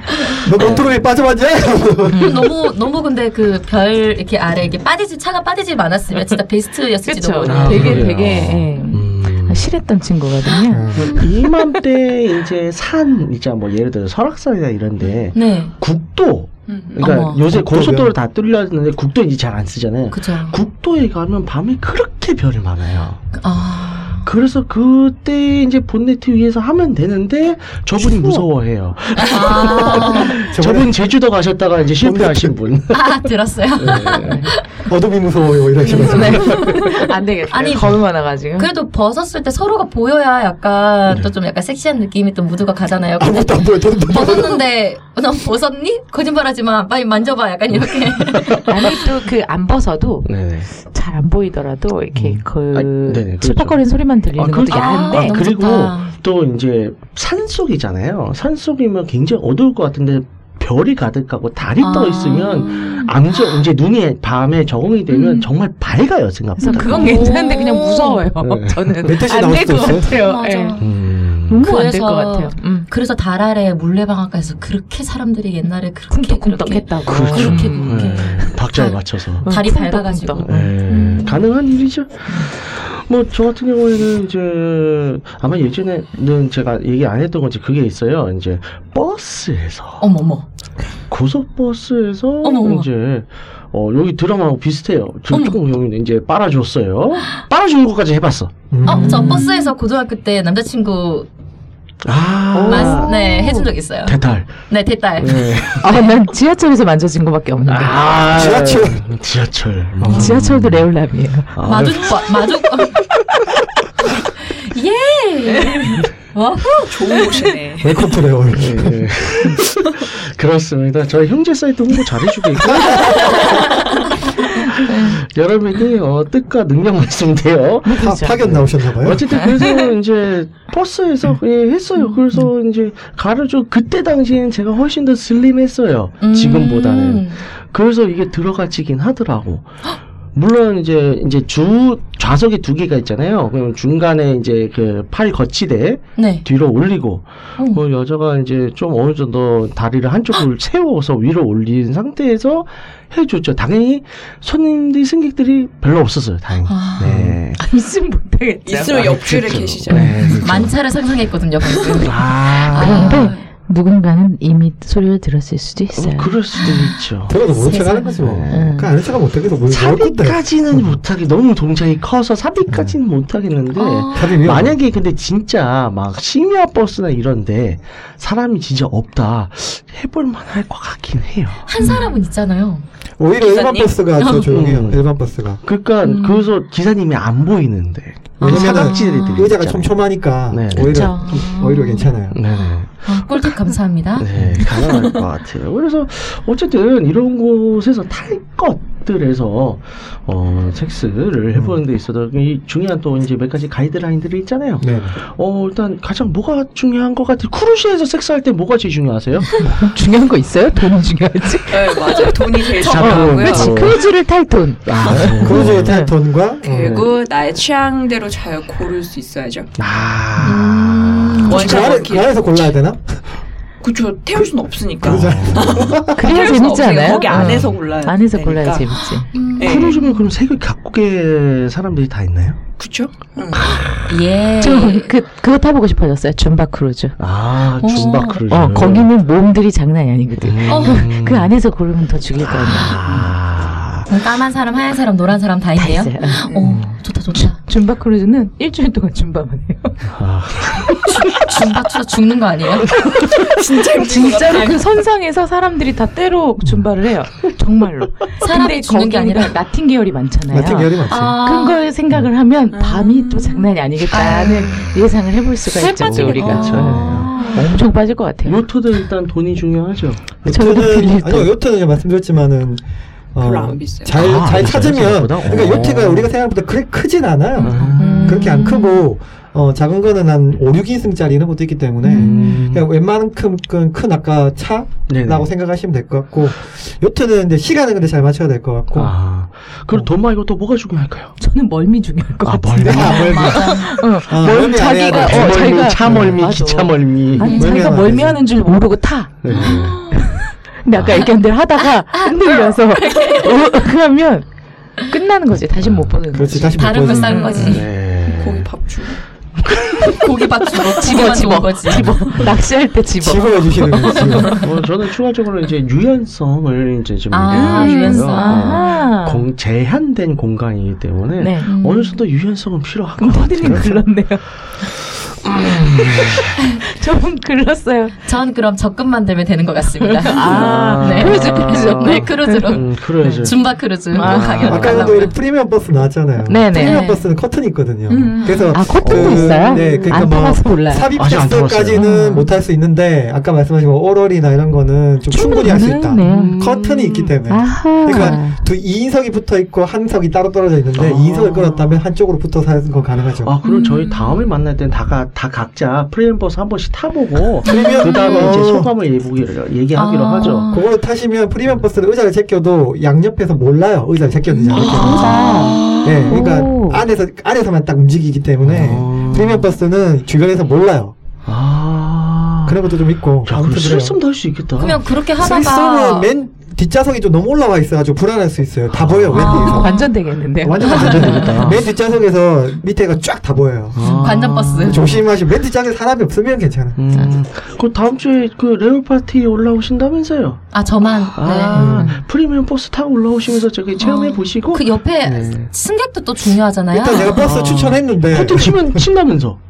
너 컨트롤에 빠져봤냐? 음. 너무 너무 근데 그 별 이렇게 아래 이렇게 빠지지 차가 빠지지 않았으면 진짜 베스트였을지도 그렇죠. 몰라. 아, 되게 그래요. 되게 예. 음. 실했던 친구거든요. 이맘때 이제 산 이제 뭐 예를 들어 설악산이나 이런데 네, 국도 그러니까 어머. 요새 국도면. 고속도로 다 뚫렸는데 국도 이제 잘 안 쓰잖아요. 그죠. 국도에 가면 밤에 그렇게 별이 많아요. 아, 그래서 그때 이제 본네트 위에서 하면 되는데 저분이 무서워해요. 아, 저분 제주도 가셨다가 이제 실패하신 분. 아 들었어요. 어둠이 무서워요 이러시면서 안 되겠어요. 아니, 겁이 많아가지고. 그래도 벗었을 때 서로가 보여야 약간 또 좀 약간 섹시한 느낌이 또 무드가 가잖아요. 근데 아무것도 안 보여 저는 너무 벗었는데 넌 벗었니? 거짓말하지 마. 빨리 만져봐. 약간 이렇게. 아니 또 그 안 벗어도 네네. 잘 안 보이더라도 이렇게 아, 그 네네, 그렇죠. 칠퍽거리는 소리만 들리는 아, 것도 그렇죠. 야한데 아, 너무 그리고 좋다. 또 이제 산속이잖아요. 산속이면 굉장히 어두울 것 같은데 별이 가득하고 달이 아. 아. 떠 있으면 음, 암저 이제 눈이 밤에 적응이 되면 음. 정말 밝아요 생각보다. 그래서 그건 오. 괜찮은데 그냥 무서워요. 네. 저는 몇 대씩 안 나올 될 수도 것 있어요? 같아요. 맞아. 예. 음. 너무 안 될 그래서 것 같아요. 음. 그래서 달 아래 물레방앗간에서 그렇게 사람들이 옛날에 그렇게 그렇게 쿵떡쿵떡했다고. 어, 그렇죠. 그렇게 음. 그렇게. 음. 네, 박자에 아. 맞춰서. 다리 쿵떡, 밝아가지고. 쿵떡. 네, 가능한 일이죠. 뭐 저 같은 경우에는 이제 아마 예전에는 제가 얘기 안 했던 건지 그게 있어요. 이제 버스에서 어머 어머. 고속버스에서 어머, 어머. 이제 어, 여기 드라마하고 비슷해요. 저 조금 형이 이제 빨아줬어요. 빨아주는 것까지 해봤어. 음. 어 저 버스에서 고등학교 때 남자친구 아 만, 네 해준 적 있어요. 대탈. 네 대딸. 네. 아, 난 지하철에서 만져진 것밖에 없는데. 아, 지하철. 네. 지하철. 음. 지하철도 레올람이에요. 아, 마주 마- 마주. 예. 와후. 좋은 곳이네. 왜 컨트롤해요 예, 예. 그렇습니다. 저희 형제 사이트 홍보 잘해주고 있고 여러분이 어, 뜻과 능력만 있으면 돼요. 파, 그렇죠. 파견 나오셨나봐요 어쨌든 그래서 이제 버스에서 예, 했어요. 그래서 이제 가르쳐 그때 당시엔 제가 훨씬 더 슬림했어요. 지금보다는. 그래서 이게 들어가지긴 하더라고. 물론 이제 이제 주 좌석이 두 개가 있잖아요. 그럼 중간에 이제 그 팔 거치대 네. 뒤로 올리고 음. 그 여자가 이제 좀 어느 정도 다리를 한쪽을 세워서 위로 올린 상태에서 해줬죠. 당연히 손님들이 승객들이 별로 없었어요. 다행히. 아. 네. 있으면 못하겠죠. 있으면 옆줄에 그렇죠. 계시죠. 네, 그렇죠. 만차를 상상했거든요 방금. 아, 그런데 누군가는 이미 소리를 들었을 수도 어, 있어요. 그럴 수도 네. 있죠. 들어도 모른 척 하는 거지 뭐 음. 그 아는 척 못하겠어 뭘 건데 사비까지는 못하게 너무 동작이 커서 사비까지는 네. 못하겠는데 아, 답이 미워 만약에 근데 진짜 막 심야 버스나 이런데 사람이 진짜 없다 해볼 만할 것 같긴 해요. 한 사람은 있잖아요. 오히려 일반 기사님? 버스가 더 조용해요 음. 일반 버스가 그러니까 음. 그래서 기사님이 안 보이는데 그 왜냐면은 아, 사각지대들이 의자가 있잖아요. 촘촘하니까 네. 그렇죠. 오히려 그쵸. 오히려 괜찮아요 네네. 아, 꿀팁 감사합니다. 네, 가능할 것 같아요. 그래서 어쨌든 이런 곳에서 탈 것들에서 어, 섹스를 해보는 데 있어서 이 중요한 또 이제 몇 가지 가이드라인들이 있잖아요. 네. 어, 일단 가장 뭐가 중요한 것 같아요? 크루즈에서 섹스할 때 뭐가 제일 중요하세요? 중요한 거 있어요? 돈이 중요하지? 네, 맞아요. 돈이 제일 자본은 중요하고요. 그렇지. 크루즈를 탈 돈. 아, 크루즈의 탈 돈과 네. 그리고 나의 취향대로 잘 고를 수 있어야죠. 아, 그, 안에, 그 안에서 골라야 되나? 그쵸. 태울 수는 없으니까. 그래야 태울 수는 재밌지 없으니까 않아요? 거기 어. 안에서 골라야 안에서 되니까. 골라야 재밌지. 음, 네. 크루즈면 그럼 세계 각국의 사람들이 다 있나요? 그쵸? 응. 예. 저 그, 그거 타보고 싶어졌어요. 줌바 크루즈. 아, 어. 줌바 크루즈. 어, 거기는 몸들이 장난이 아니거든. 음. 어. 그 안에서 고르면 더 죽일 거야. 아, 까만 사람, 하얀 사람, 노란 사람 다 다 있네요. 있어요. 음. 오, 좋다, 좋다. 줌바 크루즈는 일주일 동안 줌바만 해요. 아. 줌바 추다 죽는 거 아니에요? 진짜로 그 선상에서 사람들이 다 때로 줌바를 해요. 정말로. 사람이 근데 죽는 게 거기는 아니라. 라틴 계열이 많잖아요. 같은 결이 많지. 아, 그런 걸 생각을 하면 밤이 또 장난이 아. 아니겠다는 예상을 해볼 수가 있죠. 우리가 엄청 빠질 것 아. 네. 같아요. 요트도 일단 돈이 중요하죠. 아, 저도 요트는 빌릴 돈. 아니요 요트는 말씀드렸지만은 별로 안 비싸요. 잘, 아, 잘 비싸요, 찾으면 생각보다? 그러니까 어. 요트가 우리가 생각보다 그렇게 크진 않아요. 음. 그렇게 안 크고 어, 작은 거는 한 5, 6인승짜리 이런 것도 있기 때문에 음. 그냥 웬만큼 큰, 큰 아까 차라고 네네. 생각하시면 될 것 같고 요트는 근데 시간은 근데 잘 맞춰야 될 것 같고 아, 그럼 돈 말고 또 뭐가 중요할까요? 저는 멀미 중요할 것 아, 같아요. 멀미. 아, 멀미. 응. 아, 멀미 멀미 안 해야 자기가 돼. 어, 자기가 차멀미, 맞아. 기차멀미. 아니 자기가 멀미하면 안 멀미하는 줄 모르고 타. 네. 근데 아까 얘기한 대로 하다가 흔들려서 어, 그러면 끝나는 거지. 다시 못 보는 그렇지 거지. 다시 못 다른 걸싼 보여주는 거지. 음. 네. 고기 밥 주고. 고기 밥 주고 집어 집어 집어 준 거지. 집어 낚시할 때 집어. 집어해 주시는 거지 어, 저는 추가적으로 이제 유연성을 이제 좀 아, 얘기하고요. 유연성. 어, 아하. 공, 제한된 공간이기 때문에 네. 음. 어느 정도 유연성은 필요하고. 토디님 글렀네요. 음. 저분 글렀어요. 전 그럼 적금 만들면 되는 것 같습니다. 아, 네. 크루즈, 크루즈. 네, 크루즈로. 음, 그래야죠. 줌바 크루즈. 뭐 아, 강연. 아까 근데 우리 프리미엄 버스 나왔잖아요 네네. 프리미엄 버스는 커튼이 있거든요 그래서 아, 커튼도 그, 있어요? 네 그러니까 안 뭐 타봐서 몰라요. 삽입 아직 안 패스까지는 타봤어요. 못 할 수 있는데 아까 말씀하신 뭐 오럴이나 이런 거는 좀 충분히 할 수 있다 가능하네요. 음. 커튼이 있기 때문에 아하. 그러니까 두 2인석이 붙어 있고 한 석이 따로 떨어져 있는데 네. 아. 2인석을 끌었다면 한쪽으로 붙어서 하는 건 가능하죠. 아, 그럼 저희 다음에 만날 때는 다, 가, 다 각자 프리랜 버스 한 번씩 타보고, 프리미엄 그 다음에 이제 어. 소감을 얘기하기로, 얘기하기로 아. 하죠. 그걸 타시면 프리미엄 버스를 의자를 제껴도 양옆에서 몰라요. 의자를 제꼈는지 안 아. 제꼈는지. 예, 그러니까 오. 안에서 안에서만 딱 움직이기 때문에 아. 네. 프리미엄 버스는 주변에서 몰라요. 아. 그런 것도 좀 있고. 야, 그럼 실습도 할 수 있겠다. 그러면 그렇게 하다가 스위스는 맨 뒷좌석이 좀 너무 올라와 있어가지고 불안할 수 있어요. 다 보여 맨 아. 뒤에서. 완전 되겠는데요. 완전 되겠다. 완전 맨 뒷좌석에서 밑에가 쫙 다 보여요. 아. 관전 버스. 음, 조심하시면 맨 뒷좌석에 사람이 없으면 괜찮아. 요 음, 그 다음 주에 그 레오 파티 올라오신다면서요? 아 저만. 네. 아, 프리미엄 버스 타고 올라오시면서 저기 체험해 보시고 그 옆에 네. 승객도 또 중요하잖아요. 일단 제가 버스 아. 추천했는데 커튼 치면 친다면서?